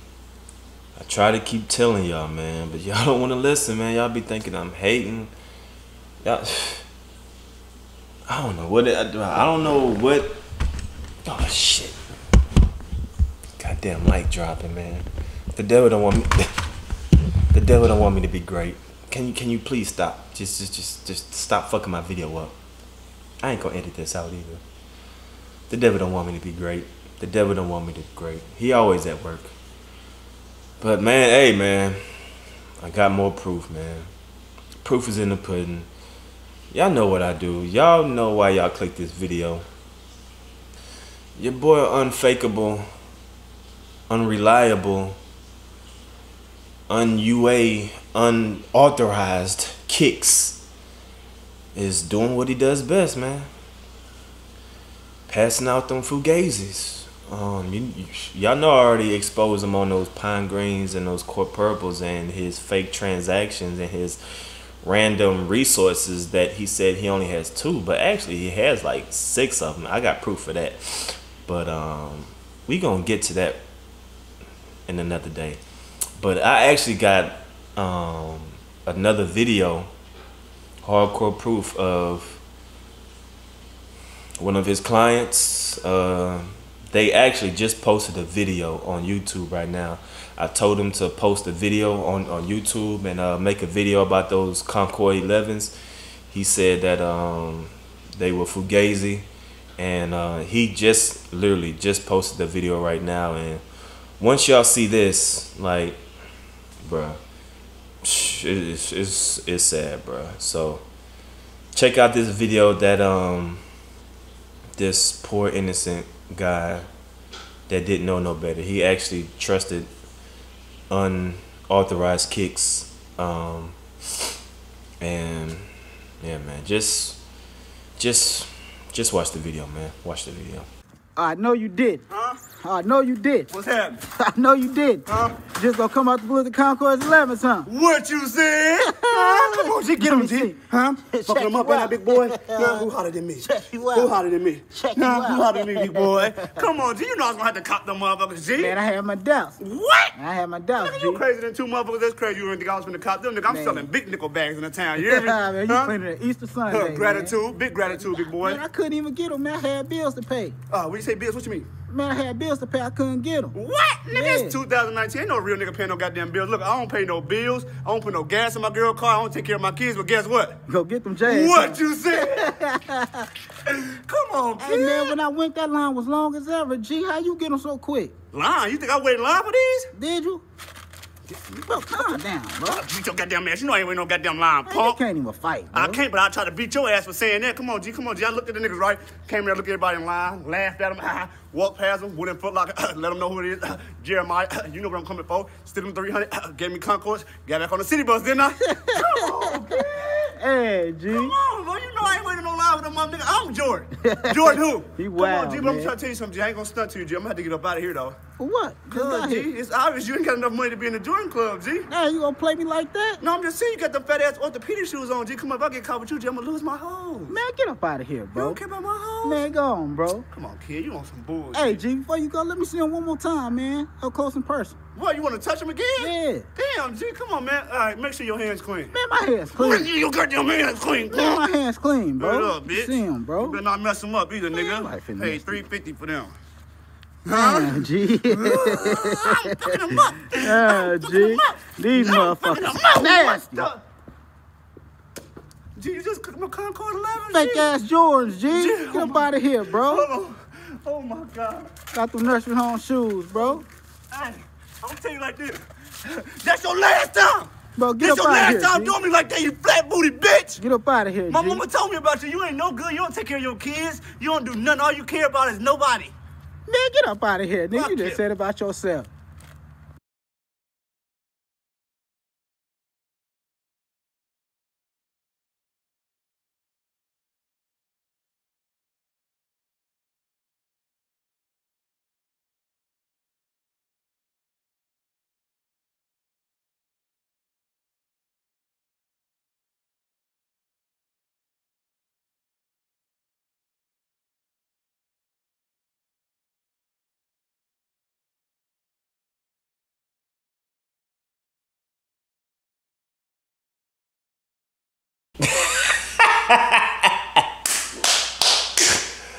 I try to keep telling y'all, man, but y'all don't want to listen, man. Y'all be thinking I'm hating. Y'all, I don't know what it, I don't know what. Oh shit! Goddamn mic dropping, man. The devil don't want me. The devil don't want me to be great. Can you can you please stop? Just just just just stop fucking my video up. I ain't gonna edit this out either. The devil don't want me to be great. The devil don't want me to be great. He always at work. But man, hey man, I got more proof, man. Proof is in the pudding. Y'all know what I do. Y'all know why y'all click this video. Your boy unfakeable, unreliable, unua, unauthorized kicks is doing what he does best, man. Passing out them fugazis. Um, you, y'all know I already exposed him on those pine greens and those court purples and his fake transactions and his random resources that he said he only has two, but actually he has like six of them. I got proof of that. But um, we gonna get to that in another day. But I actually got um, another video, hardcore proof of one of his clients. Uh, they actually just posted a video on YouTube right now. I told them to post a video on, on YouTube and uh, make a video about those Concord 11s. He said that um, they were Fugazi. And uh, he just literally just posted the video right now. And once y'all see this, like, bruh, it's, it's, it's sad, bruh. So check out this video that um this poor innocent guy that didn't know no better. He actually trusted unauthorized kicks. Um, and yeah, man, just just just watch the video, man. Watch the video. I know you did. Huh? I know you did. What's happening? I know you did. Huh? Just gonna come out the blue of the Concord 11, huh? What you said? huh? Come on, G, get him, G. Huh? Fucking him up, ain't that big boy? Huh? Who hotter than me? Check you Who hotter than me? Check huh? Who hotter than me, big boy? Come on, G, you know I was gonna have to cop them motherfuckers, G. Man, I had my doubts. what? I had my doubts, Nigga, you crazy than two motherfuckers. That's crazy. You didn't think I was gonna cop them. Nigga, I'm Man. selling big nickel bags in the town. You hear me? man, you Huh? playing it Easter Huh, Sunday. man. gratitude, big gratitude, big boy. Man, I couldn't even get them. Man, I had bills to pay. Uh, what you say, Bills? What you mean? Man, I had bills to pay. I couldn't get them. What? Nigga, Yeah. it's 2019. Ain't no real nigga paying no goddamn bills. Look, I don't pay no bills. I don't put no gas in my girl car. I don't take care of my kids. But guess what? Go get them J's. What you said? Come on, Hey, kid. man, when I went, that line was long as ever. G, how you get them so quick? Line? You think I wait in line for these? Did you? Bro, calm down, bro. I'll beat your goddamn ass. You know I ain't waiting no goddamn line, Man, you can't even fight, bro. I can't, but I'll try to beat your ass for saying that. Come on, G. Come on, G. I looked at the niggas right. Came there, looked at everybody in line, laughed at them, walked past them, went in Foot Locker, let them know who it is. Jeremiah, you know what I'm coming for. Still them 300, gave me Concords, got back on the city bus, didn't I? Come on, kid. Hey, G. Come on, bro. You know I ain't waiting no line with them nigga. I'm Jordan. Jordan who? He Come wild, on, G, but I'm man. trying to tell you something, G. I ain't gonna stunt to you, G. I'm gonna have to get up out of here, though. For what? Just Cause, G, it's obvious you ain't got enough money to be in the Jordan Club, G. Now you gonna play me like that? No, I'm just saying you got the fat ass orthopedic shoes on, G. Come on, if I get caught with you, G, I'm gonna lose my hose. Man, get up out of here, You bro. don't care about my hose? Man, go on, bro. Come on, kid, you on some bullshit. Hey, G, before you go, let me see him one more time, man. Up close in person. What, you wanna touch him again? Yeah. Damn, G, come on, man. All right, make sure your hands clean. Man, my hand's Clean. clean. Your goddamn hands clean. Man, my hand's clean, bro. up, bitch. See him, bro. You better not mess them up either, nigga. I finna Pay 350 for them. Man, G. I'm fucking them up. Ah, G. These motherfuckers nasty. G, you just cooked my Concord 11, Fake G. ass Jordans, G. G, Get up out of here, bro. Oh, oh my God. Got them nursery home shoes, bro. Hey, I'm gonna tell you like this. That's your last time. Bro, get This up your last here, time G. doing me like that, you flat booty bitch. Get up out of here, My G. mama told me about you. You ain't no good. You don't take care of your kids. You don't do nothing. All you care about is nobody. Man, get up out of here, nigga. You just said about yourself.